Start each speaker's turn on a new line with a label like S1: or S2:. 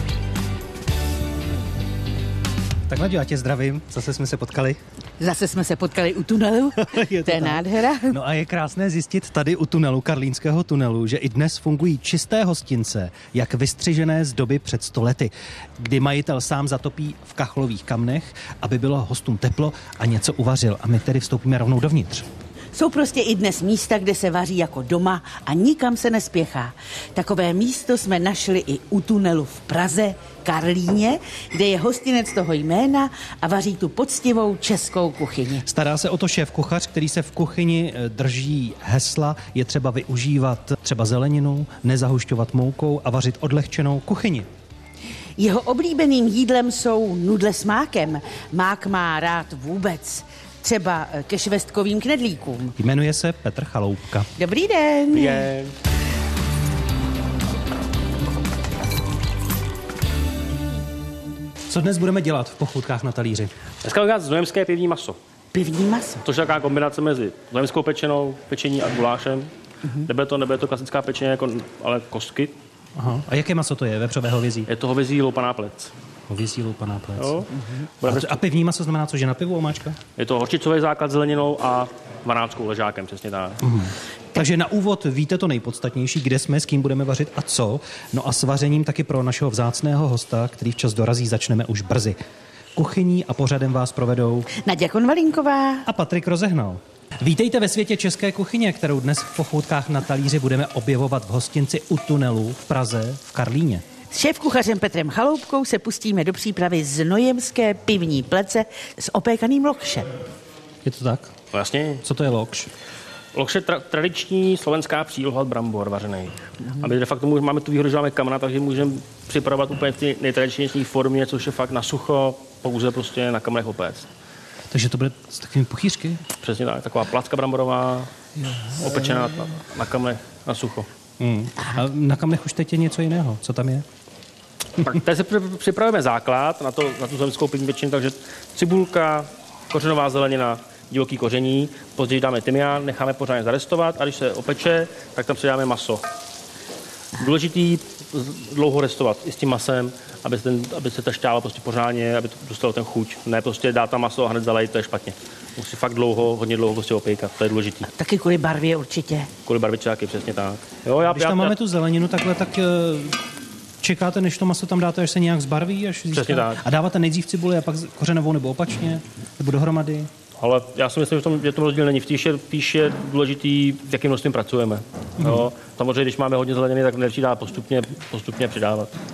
S1: Tak Naďo, já tě zdravím, zase jsme se potkali.
S2: Zase jsme se potkali u tunelu,
S1: Je
S2: to je
S1: tak.
S2: nádhera.
S1: No a je krásné zjistit tady u tunelu, Karlínského tunelu, že i dnes fungují čisté hostince, jak vystřižené z doby před stolety, kdy majitel sám zatopí v kachlových kamnech, aby bylo hostům teplo a něco uvařil. A my tedy vstoupíme rovnou dovnitř.
S2: Jsou prostě i dnes místa, kde se vaří jako doma a nikam se nespěchá. Takové místo jsme našli i u tunelu v Praze, Karlíně, kde je hostinec toho jména a vaří tu poctivou českou kuchyni.
S1: Stará se o to šéf kuchař, který se v kuchyni eh, drží hesla, je třeba využívat třeba zeleninu, nezahušťovat moukou a vařit odlehčenou kuchyni.
S2: Jeho oblíbeným jídlem jsou nudle s mákem. Mák má rád vůbec. Třeba eh, ke švestkovým knedlíkům.
S1: Jmenuje se Petr Chaloupka.
S2: Dobrý den.
S3: Je.
S1: Co dnes budeme dělat v pochoutkách na talíři?
S3: Dneska bych dal znojemské pivní maso,
S2: Pivní maso.
S3: což je taková kombinace mezi znojemskou pečenou, pečení a gulášem. Nebude to, nebude to klasická pečeně, jako, ale kostky.
S1: Aha. A jaké maso to je? Vepřové hovězí?
S3: Je to hovězí loupaná plec.
S1: Hovězí loupaná plec.
S3: Jo?
S1: A,
S3: Bude
S1: to- a pivní maso znamená co, že na pivu omáčka?
S3: Je to horčicový základ s zeleninou a vanáckou ležákem, přesně tak.
S1: Takže na úvod víte to nejpodstatnější, kde jsme, s kým budeme vařit a co. No a s vařením taky pro našeho vzácného hosta, který včas dorazí, začneme už brzy. Kuchyní a pořadem vás provedou
S2: Naděja Konvalinková.
S1: a Patrik rozehnal. Vítejte ve světě české kuchyně, kterou dnes v pochoutkách na talíři budeme objevovat v hostinci u tunelu v Praze v Karlíně.
S2: S šéfkuchařem Petrem Chaloupkou se pustíme do přípravy znojemské pivní plece s opékaným lokšem.
S1: Je to tak?
S3: No jasně.
S1: Co to je lokš?
S3: Lokše tra- tradiční slovenská příloha brambor vařený. A my de facto můžeme- máme tu výhodu, že máme kamna, takže můžeme připravovat úplně v ty nejtradičnější formě, což je fakt na sucho, pouze prostě na kamnech opéct.
S1: Takže to bude s takovými puchýřky?
S3: Přesně tak, taková placka bramborová, opečená na, na kamle, na sucho.
S1: Mm. A na kamnech už teď je něco jiného. Co tam je?
S3: Tak tady se při- připravujeme základ na, to, na tu zemskou pivní většinu, takže cibulka, kořenová zelenina, divoký koření, později dáme tymián, necháme pořádně zarestovat a když se opeče, tak tam přidáme maso. Důležitý z- dlouho restovat i s tím masem, aby se, ten, aby se ta šťáva prostě pořádně, aby to dostalo ten chuť. Ne prostě dát tam maso a hned zalejit, to je špatně. Musí fakt dlouho, hodně dlouho prostě opékat, to je důležitý.
S2: Taky kvůli barvě určitě.
S3: Kvůli barvičáky, přesně tak. Jo, já,
S1: Když tam máme tu zeleninu takhle, tak eh, čekáte, než to maso tam dáte, až se nějak zbarví, až získá.
S3: tak.
S1: A dáváte nejdřív cibuli a pak z- kořenovou nebo opačně, nebo dohromady.
S3: Ale já si myslím, že v tom, že v tom rozdíl není. V týše, týše důležitý, v jakým množstvím pracujeme. Jo. Samozřejmě, když máme hodně zeleniny, tak nejlepší dá postupně, postupně přidávat.